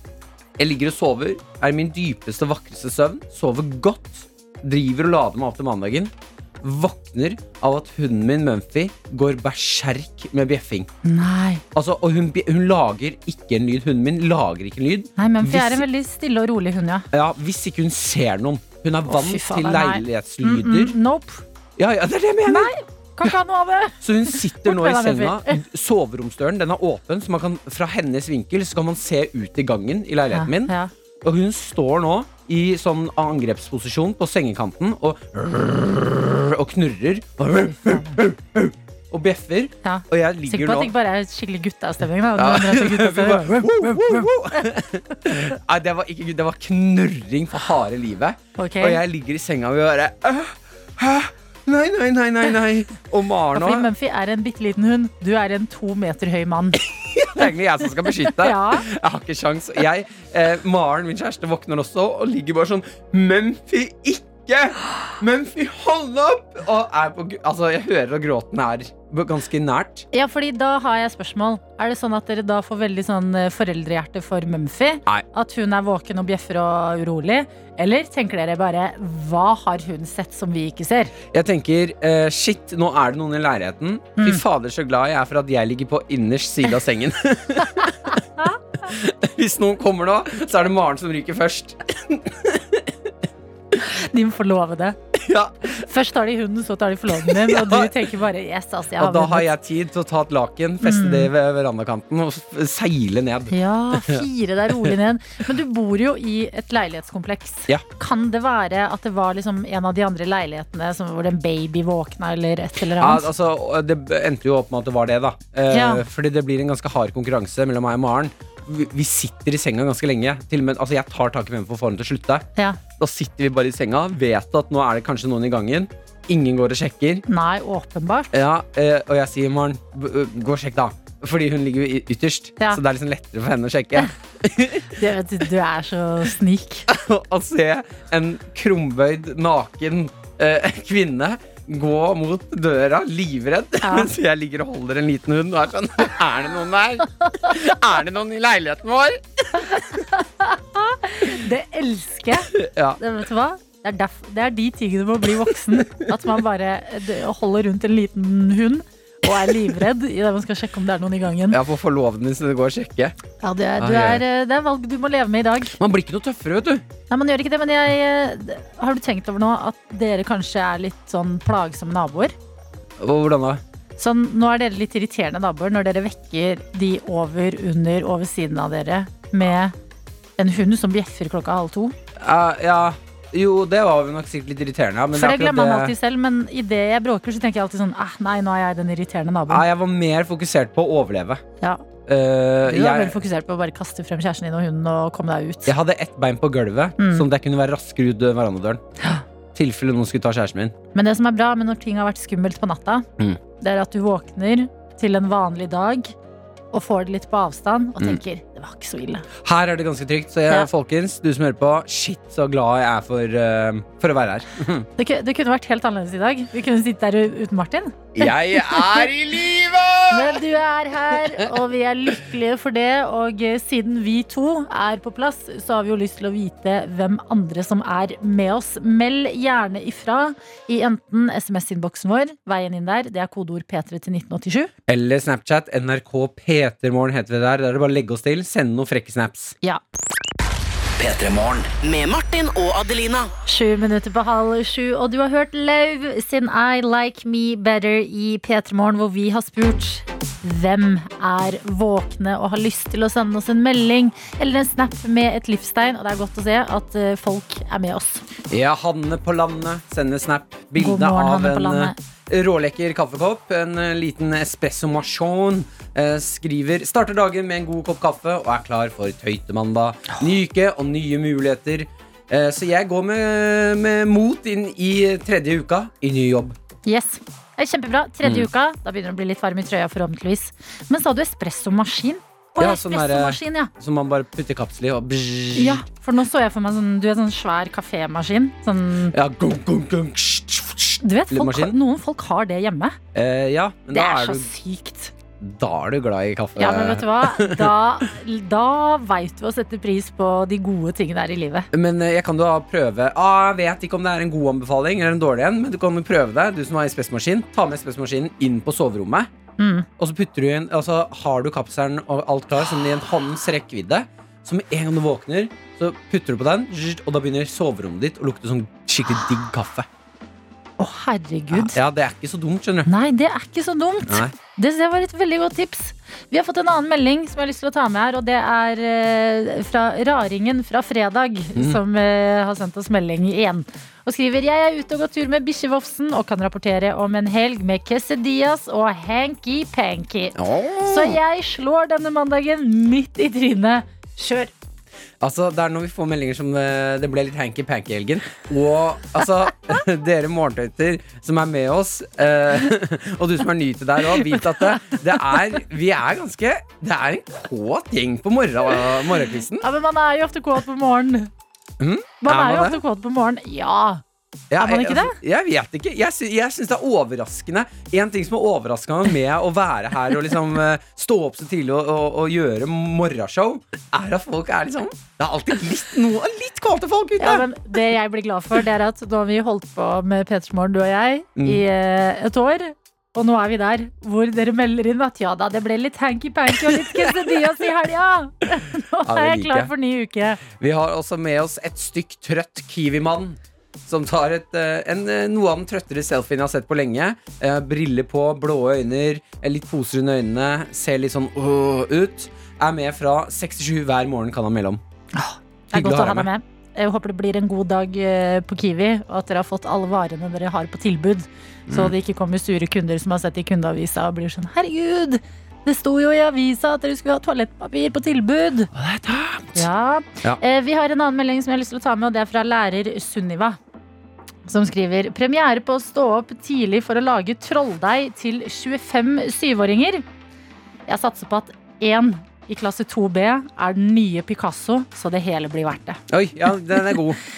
Jeg ligger og sover. Er i min dypeste, vakreste søvn. Sover godt. Driver og lader meg opp til mandagen. Våkner av at hunden min, Mumphy, går berserk med bjeffing. Nei. Altså, og hun, bje- hun lager ikke en lyd. Hunden min lager ikke en lyd. Nei, men for jeg er en Hvis- veldig stille og rolig hund, ja. Ja, Hvis ikke hun ser noen. Hun er vant fy faen, til nei. leilighetslyder. Mm, nope. Ja, ja, det er det jeg mener! Kan ikke ha noe av det. Så hun sitter nå i Bort med deg, senga. Soveromsdøren den er åpen, så man kan, fra hennes vinkel så kan man se ut i gangen i leiligheten min. Ja, Og hun står nå i sånn angrepsposisjon på sengekanten og, og knurrer og bjeffer. ja. Og jeg Sikker ligger på nå at det ikke bare er skikkelig gutteavstemning. da. Ja. Det er så gutteavstemning. Nei, det var ikke gud, det var knurring for harde livet. Ok. Og jeg ligger i senga og bare «Æ? Hæ? Nei, nei, nei, nei, nei. Og Maren Fordi nå Mumphy er en bitte liten hund. Du er en to meter høy mann. Det er egentlig jeg som skal beskytte deg. Ja. Jeg har ikke sjans. Jeg, eh, Maren, min kjæreste, våkner også og ligger bare sånn Mumphy, ikke! Mumphy, hold opp! Og er på, gr- altså, jeg hører at gråten er b- ganske nært. Ja, fordi da har jeg spørsmål. Er det sånn at dere da får veldig sånn eh, foreldrehjerte for Mumphy? Nei. At hun er våken og bjeffer og urolig? Eller tenker dere bare hva har hun sett som vi ikke ser? Jeg tenker eh, shit, nå er det noen i leiligheten. Fy fader, så glad jeg er for at jeg ligger på innerst side av sengen. Hvis noen kommer nå, så er det Maren som ryker først. De må forlove det. Ja, Først tar de hunden, så tar de forloveden din. Og du tenker bare yes, altså, jeg har Og da har vunnet. jeg tid til å ta et laken, feste det ved verandakanten og f- seile ned. Ja, fire deg rolig ned. Men du bor jo i et leilighetskompleks. Ja. Kan det være at det var liksom en av de andre leilighetene som, hvor en baby våkna, eller et eller Ja, annet? altså, det endte jo opp med at det var det, da. Eh, Ja. Fordi det blir en ganske hard konkurranse mellom meg og Maren. Vi, vi sitter i senga ganske lenge. Til og med, altså, jeg tar tak i hvem for å få henne til å slutte. Ja. Da sitter vi bare i senga, vet at nå er det kanskje noen i gangen. Ingen går og sjekker. Nei, åpenbart. Ja, eh, og jeg sier Maren, b- ø, gå og sjekk, da. Fordi hun ligger jo i- ytterst, Ja. så det er liksom lettere for henne å sjekke. Du, du er så snik. å se en krumbøyd, naken eh, kvinne gå mot døra, livredd, Ja. mens jeg ligger og holder en liten hund og er sånn Er det noen der? Er det noen i leiligheten vår? Det elsker jeg. Ja. Det, vet du hva? Det er, derf, det er de tingene med å bli voksen. At man bare d- holder rundt en liten hund og er livredd idet man skal sjekke om det er noen i gangen. Jeg får forloveden min, så det går og sjekke. Ja, det, er, du Ai, ai. er, eh, det er valg du må leve med i dag. Man blir ikke noe tøffere, vet du. Nei, man gjør ikke det, men jeg, eh, d- har du tenkt over nå at dere kanskje er litt sånn plagsomme naboer? Og Hvordan da? Sånn, nå er dere litt irriterende naboer når dere vekker de over, under, over siden av dere med en hund som bjeffer klokka halv to. Eh, ja. Jo, det var jo nok sikkert litt irriterende. Ja, men For det akkurat glemmer man alltid selv, men idet jeg bråker, så tenker jeg alltid sånn eh, Nei, nå er jeg den irriterende Nei, naboen. jeg var mer fokusert på å overleve. Ja, Eh, du jeg, er veldig fokusert på å bare kaste frem kjæresten din og hunden og komme deg ut. jeg hadde ett bein på gulvet, Mm. som det kunne være raskere ut verandadøren. Tilfelle noen skulle ta kjæresten min. Men det som er bra med når ting har vært skummelt på natta, Mm. det er at du våkner til en vanlig dag og får det litt på avstand og Mm. tenker det var ikke så ille. Her er det ganske trygt. Så jeg, Ja. folkens, du som hører på, shit så glad jeg er for, eh, for å være her. Det, ku- det kunne vært helt annerledes i dag. Vi kunne sitte der u- uten Martin. Jeg er i live! Men du er her, og vi er lykkelige for det. Og eh, siden vi to er på plass, så har vi jo lyst til å vite hvem andre som er med oss. Meld gjerne ifra i enten SMS-innboksen vår, veien inn der, det er kodeord P3 til 1987. Eller Snapchat. NRK Petermorgen heter vi der. Der er det bare å legge oss til. Send noen frekke snaps. Ja. Med Martin og Adelina. Sju minutter på halv sju, og du har hørt Lauv sin I Like Me Better i P3 Morgen, hvor vi har spurt hvem er våkne og har lyst til å sende oss en melding eller en snap med et livstegn. Og det er godt å se at eh, folk er med oss. Ja, Hanne på landet sender snap. Bilde God morgen, av Hanne på en landet. eh, rålekker kaffekopp. En eh, liten espresso machon. Eh, skriver starter dagen med en god kopp kaffe og er klar for tøytemandag. Ny uke og nye muligheter. Eh, så jeg går med, med mot inn i tredje uka i ny jobb. Yes. Det er kjempebra. Tredje Mm. uka. Da begynner det å bli litt varm i trøya, forhåpentligvis. Men sa du espressomaskin? Å, Ja, ja, sånn derre- espressomaskin, ja. Som man bare putter i kapsel i og bzzz. ja. For nå så jeg for meg sånn Du er sånn svær kafémaskin. Sånn Ja, gung, gung, gung, sh, sh, sh. Du vet, folk, Lillemaskin? noen folk har det hjemme. Eh, ja, men Det da er er, så du, sykt. da er du glad i kaffe. Ja, men vet du Eh. hva? Da, da veit vi å sette pris på de gode tingene her i livet. Men eh, jeg kan jo da prøve ah, Jeg vet ikke om det er en god anbefaling eller en dårlig en, men du kan jo prøve det. Du som har espressomaskin, ta med espressomaskinen inn på soverommet. Mm. Og så putter du inn, altså har du kapselen og alt klar sånn i en hånds rekkevidde. Så med en gang du våkner, så putter du på den, zzzt, og da begynner soverommet ditt å lukte sånn skikkelig digg kaffe. Å, herregud. Ja, det er ikke så dumt, skjønner du. Nei, det er ikke så dumt. Nei. Det synes jeg var et veldig godt tips. Vi har fått en annen melding som jeg har lyst til å ta med her, og det er eh, fra Raringen fra fredag, Mm. som eh, har sendt oss melding igjen. Og skriver Jeg er ute og går tur med bikkjevofsen og kan rapportere om en helg med quesadillas og hanky-panky. Så jeg slår denne mandagen midt i trynet. Kjør! Altså, Det er når vi får meldinger som eh, det ble litt hanky-panky i helgen. Og altså, dere morgentøyter som er med oss, eh, og du som er ny til der òg, vit at det, det er Vi er ganske Det er en kåt gjeng på morgen, eh, morgenkvisten. Ja, men man er jo ofte kåt på morgenen. Mm, Man er er, jo man ofte kåt på morgenen. Ja. Ja, Er man ikke jeg- altså, Jeg vet ikke. Jeg, sy jeg syns det er overraskende. En ting som er overraskende med å være her og liksom eh, stå opp så tidlig og, og, og gjøre morgenshow, er at folk er liksom Det er alltid litt noe litt kåte folk ute. ja, men det jeg blir glad for, det er at nå har vi holdt på med Petersmorgen, du og jeg, Mm. i eh, et år. Og nå er vi der hvor dere melder inn at ja da, det ble litt hanky-panky og litt quesadillas i helga. Nå Ja, det er jeg liker klar jeg. for ny uke. Vi har også med oss et stykk trøtt Kiwi-mann. Som tar et, eh, en, eh, noe av den trøttere selfien jeg har sett på lenge. Eh, briller på, blå øyne, eh, litt poser under øynene, ser litt sånn åh ut. Er med fra 67 hver morgen kan han melde om. Det er Hyggelig godt å å ha ha deg deg med. Jeg håper det blir en god dag eh, på Kiwi, og at dere har fått alle varene dere har på tilbud. Så Mm. det ikke kommer sure kunder som har sett i kundeavisa og blir sånn herregud, det sto jo i avisa at dere skulle ha toalettpapir på tilbud. Ja. Ja. Eh, vi har en annen melding som jeg har lyst til å ta med, og det er fra lærer Sunniva. Som skriver premiere på å stå opp tidlig for å lage trolldeig til 25 syvåringer. Jeg satser på at én i klasse 2B er den nye Picasso, så det hele blir verdt det. Oi, ja, den er god.